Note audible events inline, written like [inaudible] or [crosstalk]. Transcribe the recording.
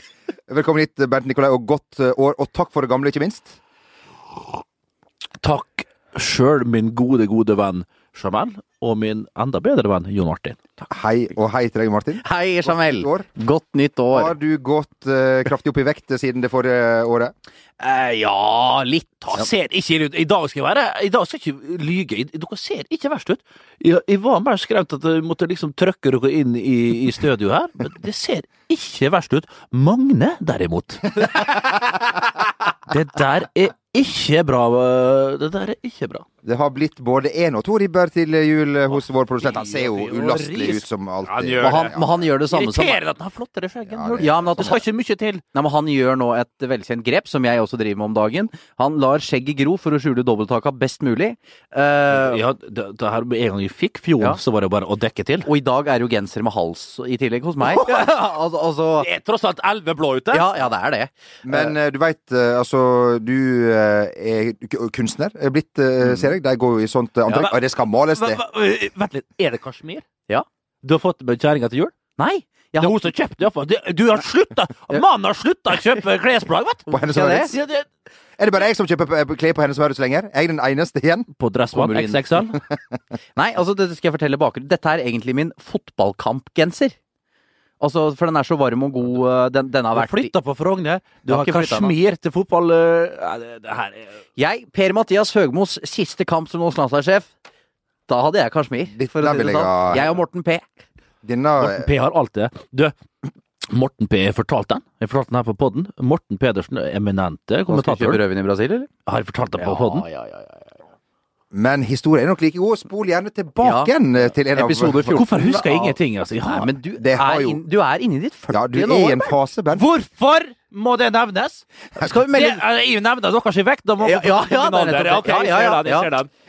Velkommen hit, Bernt Nikolai, og godt eh, år. Og takk for det gamle, ikke minst. Takk sjøl, min gode, gode venn Jamel, og min enda bedre venn Jon Martin. Hei, og hei til deg, Martin. Hei, Jamel. Godt år. Godt nytt Har år. du gått eh, kraftig opp i vekt siden det forrige året? Eh, ja, litt. Da ser ikke ille ut. I dag skal jeg være I dag skal jeg ikke lyge. I- Dere ser ikke verst ut. Jeg, jeg var mer skremt at jeg måtte liksom trykke dere inn i, i studio her, men det ser ikke verst ut. Magne, derimot Det der er ikke bra. øh, Det der er ikke bra. Det har blitt både én og to ribber til jul eh, hos vår produsent. Han ser jo fy, og ulastelig ris. ut som Ja, han alltid. gjør Må han, må han gjøre det samme som Irriterende at den har flottere skjegg enn Ja, Jørgen. det- Ja, men at du Det skal ikke mye til. Nei, men Han gjør nå et velkjent grep, som jeg også driver med om dagen. Han lar skjegget gro for å skjule dobbelttaka best mulig. Eh, Ja, det, det her, med en gang jeg fikk fjorden, Ja. så var det bare å dekke til. Og i dag er det jo genser med hals i tillegg hos meg. [laughs] altså, altså Det er tross alt elleve blå ute. ja, ja, det er det. Men eh, du veit, altså Du eh, er k- kunstner. Er blitt, eh, ser jeg. De går jo i sånt eh, antrekk. Mm. Ja. Og det skal males, Hva- det. hva- øh, Vent litt, er det kasjmir? Ja. Du har fått med kjerringa til jul? Nei! Det er Jeg har, hun som kjøpte det, iallfall. Du, du har slutta! Mannen har slutta å kjøpe klesplagg, vet du! På hennes Ja, det. Maurits. Ja, det- Er det bare jeg som kjøper p- klær på hennes Maurits lenger? Jeg er den eneste igjen. På Dressmann Kommer inn. XXL. nei, altså, dette skal jeg fortelle bakgrunnen. Dette er egentlig min fotballkampgenser. Altså, for den er så varm og god. eh, Den, den har Du vært flytta på Frogner. Du Jeg har har ikke flyttet kasjmir til fotball øh, ja, det, det her er Jeg, Per-Mathias Høgmos siste kamp som norsk landslagssjef, da hadde jeg kasjmir. Litt For å der si vil det jeg ha- sånn. Jeg og Morten P. Denne eh, Morten P har alt det. Du, Morten P, jeg fortalte den. Jeg fortalte den her på podden. Morten Pedersen, eminente kommentator. rødvin i Brasil, eller? Har jeg fortalt det på podden? ja, ja, ja. Men historien er nok like god. Spol gjerne tilbake Ja. igjen eh, til en av Episode 14. Hvorfor husker jeg ingenting? Altså? Jeg Nei, har- men du Det har er, jo- inn, du er inne i ditt 40. Ja, du er år. i en fase, Bernt. Hvorfor må det nevnes? Skal vi Det, melde er- jeg nevner deres i vekt. Da må Ja, ja, ja, det er nettopp det. Ja, ok, jeg Ja, ja, ser den, jeg ja. ser den.